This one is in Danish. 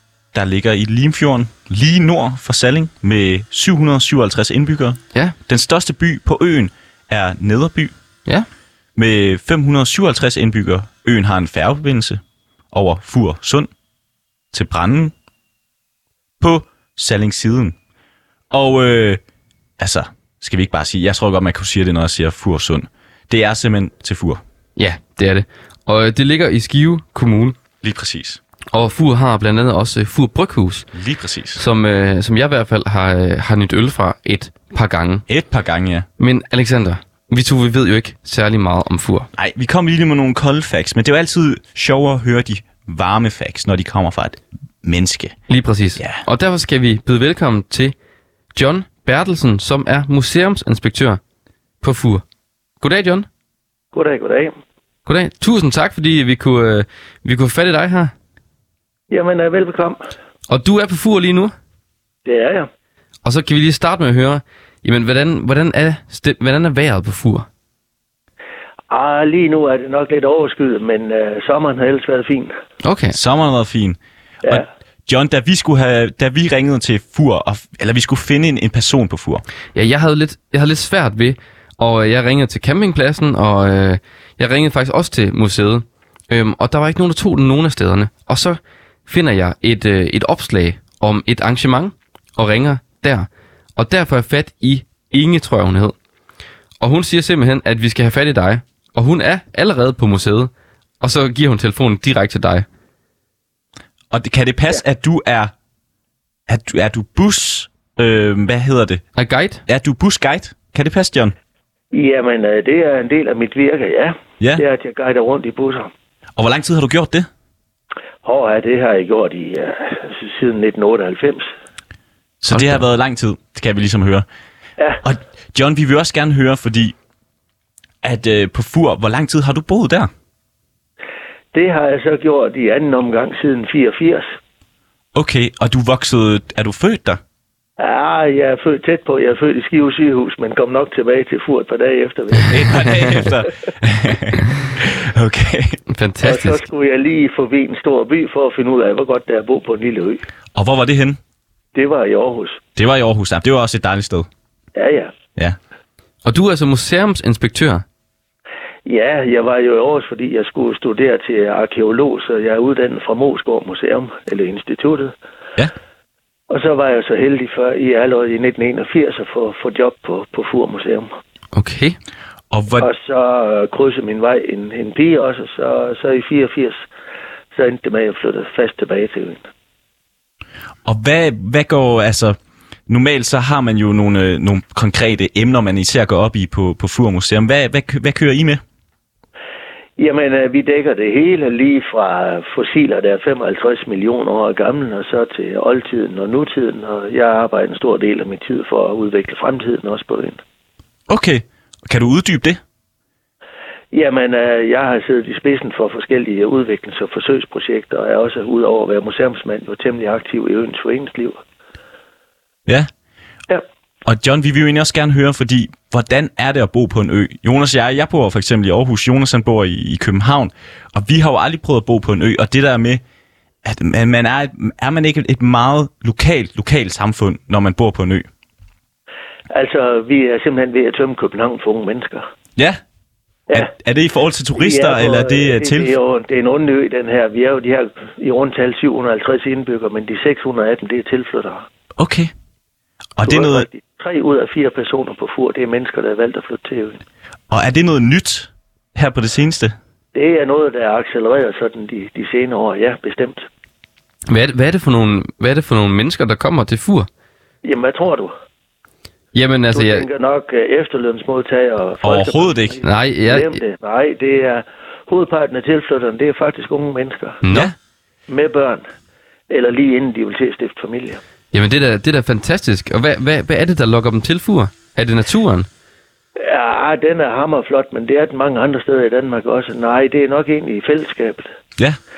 der ligger i Limfjorden, lige nord for Salling, med 757 indbyggere. Ja, Den største by på øen er Nederby, ja, med 557 indbyggere. Øen har en færgeforbindelse over Fur Sund til Branden på Sallingssiden. Og øh, altså, skal vi ikke bare sige, jeg tror godt, man kunne sige det, når jeg siger Fur Sund. Det er simpelthen til Fur. ja, det er det. Og øh, det ligger i Skive Kommune, Lige præcis. og Fur har blandt andet også øh, Fur Bryghus, Lige præcis. som, øh, som jeg i hvert fald har, øh, har nyt øl fra et par gange. Et par gange, ja. Men Alexander, vi to vi ved jo ikke særlig meget om Fur. Nej, vi kom lige med nogle kolde facts, men det er jo altid sjovere at høre de varme facts, når de kommer fra et menneske. Lige præcis. Ja. Og derfor skal vi byde velkommen til John Bertelsen, som er museumsinspektør på FUR. Goddag, John. Goddag, goddag. Goddag. Tusind tak, fordi vi kunne, øh, vi kunne fatte dig her. Jamen, øh, velbekomme. Og du er på FUR lige nu, Det er jeg. og så kan vi lige starte med at høre, jamen, hvordan, hvordan, er, sti- hvordan er vejret på FUR? Ah, lige nu er det nok lidt overskyet, men øh, sommeren har ellers været fin. Okay. Sommeren har været fin. Ja. Og John, da vi, skulle have, da vi ringede til Fur, og, eller vi skulle finde en, en person på Fur. Ja, jeg havde lidt, jeg havde lidt svært ved, og øh, jeg ringede til campingpladsen, og øh, jeg ringede faktisk også til museet. Øhm, og der var ikke nogen, der tog den nogen af stederne. Og så finder jeg et, øh, et opslag om et arrangement, og ringer der. Og der får jeg fat i Inge, tror jeg, hun hed. Og hun siger simpelthen, at vi skal have fat i dig. Og hun er allerede på museet. Og så giver hun telefonen direkte til dig. Og det, kan det passe, ja. at du er, at du, er du bus, øh, hvad hedder det? Er guide? Er du busguide? Kan det passe, John? Jamen, øh, det er en del af mit virke, ja. Ja. Det er, at jeg guider rundt i busser. Og hvor lang tid har du gjort det? Hvor er det har jeg gjort i, øh, siden 1998? Så det har været lang tid, det kan vi ligesom høre. Ja. Og John, vi vil også gerne høre, fordi at øh, på Fur, hvor lang tid har du boet der? Det har jeg så gjort i anden omgang siden 84. Okay, og du voksede, er du født der? Ah, jeg er født tæt på. Jeg er født i Skive sygehus, men kom nok tilbage til Furt et par dage efter. vil jeg sige. Et par dage efter. okay. Og så Fantastisk. skulle jeg lige forbi en stor by for at finde ud af, hvor godt det er at bo på en lille ø. Og hvor var det henne? Det var i Aarhus. Det var i Aarhus. Ja, det var også et dejligt sted. Ja, ja. Ja. Og du er altså museumsinspektør. Ja, jeg var jo i Aarhus, fordi jeg skulle studere til arkeolog, så jeg er uddannet fra Moskov Museum, eller instituttet. Ja. Og så var jeg så heldig for i allerede i 1981 at få, få job på, på Fur Museum. Okay. Og hvor, Og så øh, krydsede min vej en, en pige også, og så, så i 84, så endte det med, at jeg flyttede fast tilbage til øen. og hvad, hvad går, altså... Normalt så har man jo nogle, øh, nogle konkrete emner, man især går op i på, på Fur Museum. Hvad, hvad, kø- hvad kører I med? Jamen, øh, vi dækker det hele, lige fra fossiler, der er 55 millioner år gamle, og så til oldtiden og nutiden, og jeg arbejder en stor del af min tid for at udvikle fremtiden også på øen. Okay. Kan du uddybe det? Jamen, øh, jeg har siddet i spidsen for forskellige udviklings- og forsøgsprojekter, og er også udover at være museumsmand jo temmelig aktiv i øens foreningsliv. Ja. Ja. Og John, vi vil jo egentlig også gerne høre, fordi hvordan er det at bo på en ø? Jonas og jeg, jeg bor for eksempel i Aarhus, Jonas han bor i, i København, og vi har jo aldrig prøvet at bo på en ø, og det der med, at man man er, et, er man ikke et meget lokalt, lokalt samfund, når man bor på en ø? Altså, vi er simpelthen ved at tømme København for unge mennesker. Ja. Ja. Er, er det i forhold til turister, Vi på- øh, eller er det, det til? Det er jo det er en ond ø, den her. Vi er jo de her i rundt tal 750 indbyggere, men de 618, det er tilflyttere. Okay. Og, det Du er har noget, faktisk Tre ud af fire personer på fur, det er mennesker, der har valgt at flytte til øen. og er det noget nyt her på det seneste? Det er noget, der er accelereret sådan de, de senere år, ja, bestemt. Hvad er, det, hvad, er det for nogle, hvad er det for nogle mennesker, der kommer til FUR? Jamen, hvad tror du? Jamen altså, Du jeg, tænker nok øh, efterlønsmodtagere. og folk, der- Overhovedet ikke. nej, jeg, Glem det. Nej, det er hovedparten af tilflytterne, det er faktisk unge mennesker nå, Ja. Mm. med børn, eller lige inden de vil til at stifte familie. jamen det er da, det er da fantastisk. Og hvad, hvad, hvad er det, der lokker dem til FUR? Er det naturen? Ja, den er hammerflot, men det er den mange andre steder i Danmark også. Nej, det er nok egentlig i fællesskabet. Ja.